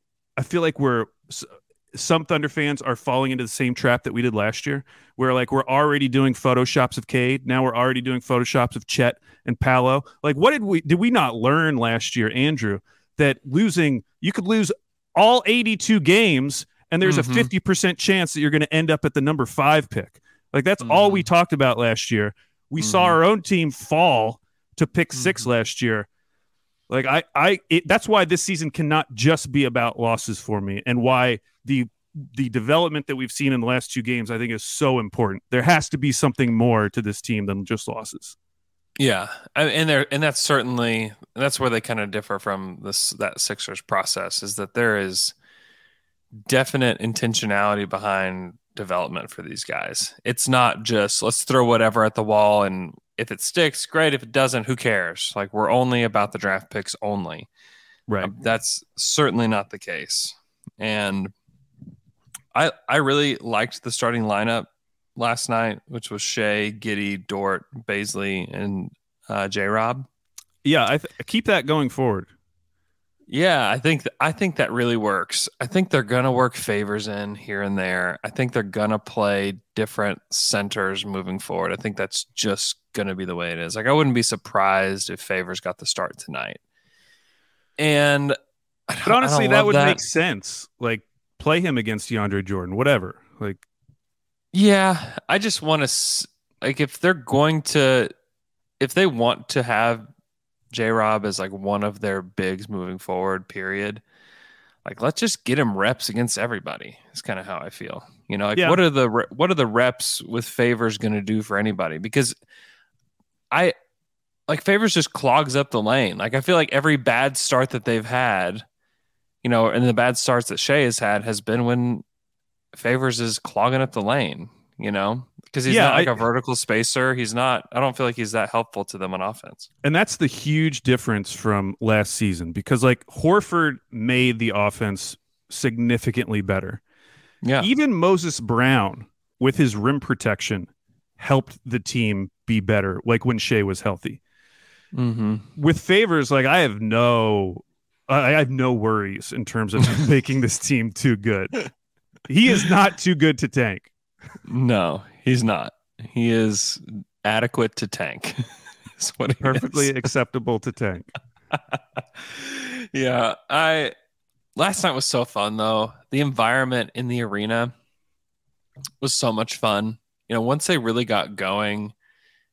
I feel like we're some Thunder fans are falling into the same trap that we did last year, where like we're already doing photoshops of Cade, now we're already doing photoshops of Chet and Paolo. Like, what did we did we not learn last year, Andrew, that losing you could lose all 82 games and there's Mhm. a 50% chance that you're going to end up at the number five pick. Like that's all we talked about last year. We saw Mhm. our own team fall to pick 6 Mhm. last year. Like I, I, it, that's why this season cannot just be about losses for me, and why the the development that we've seen in the last two games, I think, is so important. There has to be something more to this team than just losses. Yeah, I- and there, and that's certainly that's where they kind of differ from this that Sixers process is that there is definite intentionality behind development for these guys. It's not just let's throw whatever at the wall and if it sticks, great. If it doesn't, who cares? Like we're only about the draft picks only. Right. Um, that's certainly not the case. And I I really liked the starting lineup last night, which was Shai, Giddey, Dort, Bazley, and uh, J. Rob. yeah, I th- keep that going forward. Yeah, I think th- I think that really works. I think they're gonna work Favors in here and there. I think they're gonna play different centers moving forward. I think that's just gonna be the way it is. Like I wouldn't be surprised if Favors got the start tonight. And I don't- But honestly, that would make sense. Like play him against DeAndre Jordan, whatever. Like Yeah, I just want to like if they're going to if they want to have J Rob as like one of their bigs moving forward, period. Like let's just get him reps against everybody. It's kind of how I feel. You know, like Yeah. what are the re- what are the reps with Favors going to do for anybody? Because I like Favors just clogs up the lane. Like I feel like every bad start that they've had, you know, and the bad starts that Shai has had has been when Favors is clogging up the lane, you know, because he's Yeah, not like I- a vertical spacer. He's not, I don't feel like he's that helpful to them on offense. and that's the huge difference from last season because like Horford made the offense significantly better. Yeah. Even Moses Brown with his rim protection helped the team be better like when Shai was healthy. Mm-hmm. With Favors like I have no I have no worries in terms of making this team too good. He is not too good to tank. No, he's not. He is adequate to tank. Is what Perfectly is. acceptable to tank. yeah, I last night was so fun though. The environment in the arena was so much fun. You know, once they really got going,